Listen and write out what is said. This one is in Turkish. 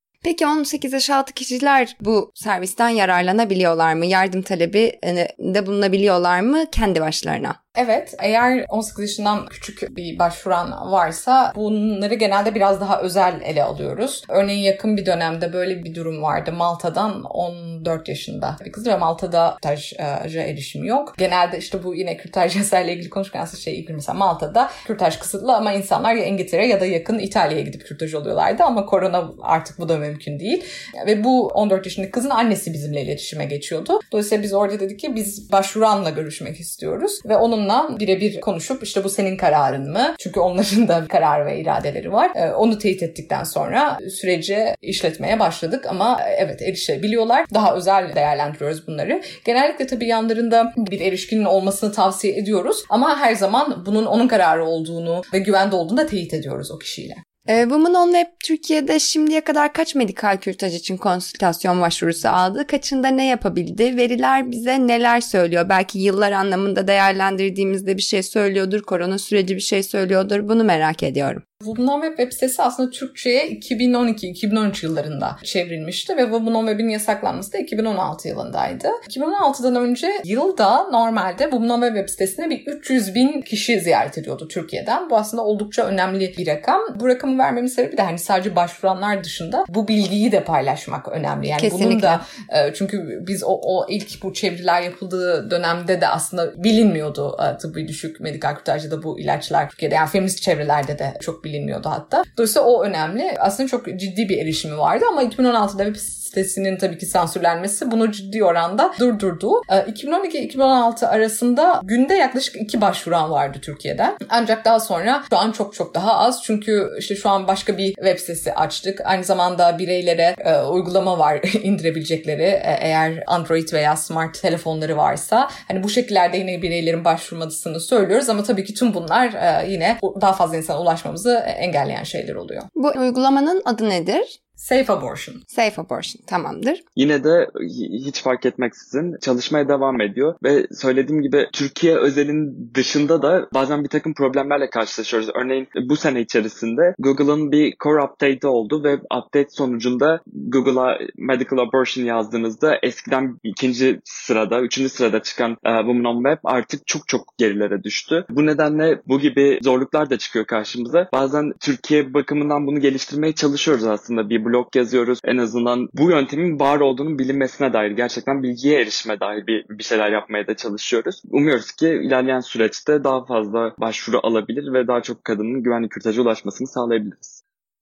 Peki 18 yaş altı kişiler bu servisten yararlanabiliyorlar mı? Yardım talebi de bulunabiliyorlar mı kendi başlarına? Evet, eğer 18 yaşından küçük bir başvuran varsa bunları genelde biraz daha özel ele alıyoruz. Örneğin yakın bir dönemde böyle bir durum vardı. Malta'dan 14 yaşında bir kız ve Malta'da kürtaja erişim yok. Genelde işte bu yine kürtaj yasayla ilgili konuşurken şey ilgili mesela Malta'da kürtaj kısıtlı ama insanlar ya İngiltere ya da yakın İtalya'ya gidip kürtaj oluyorlardı ama korona artık bu da mümkün değil. Ve bu 14 yaşındaki kızın annesi bizimle iletişime geçiyordu. Dolayısıyla biz orada dedik ki biz başvuranla görüşmek istiyoruz ve onun onunla birebir konuşup işte bu senin kararın mı? Çünkü onların da karar ve iradeleri var. Ee, onu teyit ettikten sonra süreci işletmeye başladık ama evet erişebiliyorlar. Daha özel değerlendiriyoruz bunları. Genellikle tabii yanlarında bir erişkinin olmasını tavsiye ediyoruz ama her zaman bunun onun kararı olduğunu ve güvende olduğunu da teyit ediyoruz o kişiyle. E, Women on Web Türkiye'de şimdiye kadar kaç medikal kürtaj için konsültasyon başvurusu aldı? Kaçında ne yapabildi? Veriler bize neler söylüyor? Belki yıllar anlamında değerlendirdiğimizde bir şey söylüyordur, korona süreci bir şey söylüyordur. Bunu merak ediyorum. Women Web web sitesi aslında Türkçe'ye 2012-2013 yıllarında çevrilmişti ve Women Web'in yasaklanması da 2016 yılındaydı. 2016'dan önce yılda normalde Women Web web sitesine bir 300 bin kişi ziyaret ediyordu Türkiye'den. Bu aslında oldukça önemli bir rakam. Bu rakamı vermemin sebebi de hani sadece başvuranlar dışında bu bilgiyi de paylaşmak önemli. Yani Kesinlikle. bunun da e, çünkü biz o, o ilk bu çeviriler yapıldığı dönemde de aslında bilinmiyordu e, tıbbi düşük medikal kurtarıcıda bu ilaçlar Türkiye'de. Yani feminist çevrelerde de çok bilinmiyordu hatta. Dolayısıyla o önemli. Aslında çok ciddi bir erişimi vardı ama 2016'da web sitesinin tabii ki sansürlenmesi bunu ciddi oranda durdurdu. 2012-2016 ee, arasında günde yaklaşık iki başvuran vardı Türkiye'den. Ancak daha sonra şu an çok çok daha az. Çünkü işte şu an başka bir web sitesi açtık. Aynı zamanda bireylere e, uygulama var indirebilecekleri e, eğer Android veya smart telefonları varsa. Hani bu şekillerde yine bireylerin başvurmasını söylüyoruz ama tabii ki tüm bunlar e, yine daha fazla insana ulaşmamızı engelleyen şeyler oluyor. Bu uygulamanın adı nedir? Safe abortion. Safe abortion tamamdır. Yine de hiç fark etmeksizin çalışmaya devam ediyor ve söylediğim gibi Türkiye özelin dışında da bazen bir takım problemlerle karşılaşıyoruz. Örneğin bu sene içerisinde Google'ın bir core update oldu ve update sonucunda Google'a medical abortion yazdığınızda eskiden ikinci sırada, üçüncü sırada çıkan e, Women on Web artık çok çok gerilere düştü. Bu nedenle bu gibi zorluklar da çıkıyor karşımıza. Bazen Türkiye bakımından bunu geliştirmeye çalışıyoruz aslında bir blog yazıyoruz. En azından bu yöntemin var olduğunu bilinmesine dair gerçekten bilgiye erişime dair bir, bir şeyler yapmaya da çalışıyoruz. Umuyoruz ki ilerleyen süreçte daha fazla başvuru alabilir ve daha çok kadının güvenli kürtaja ulaşmasını sağlayabiliriz.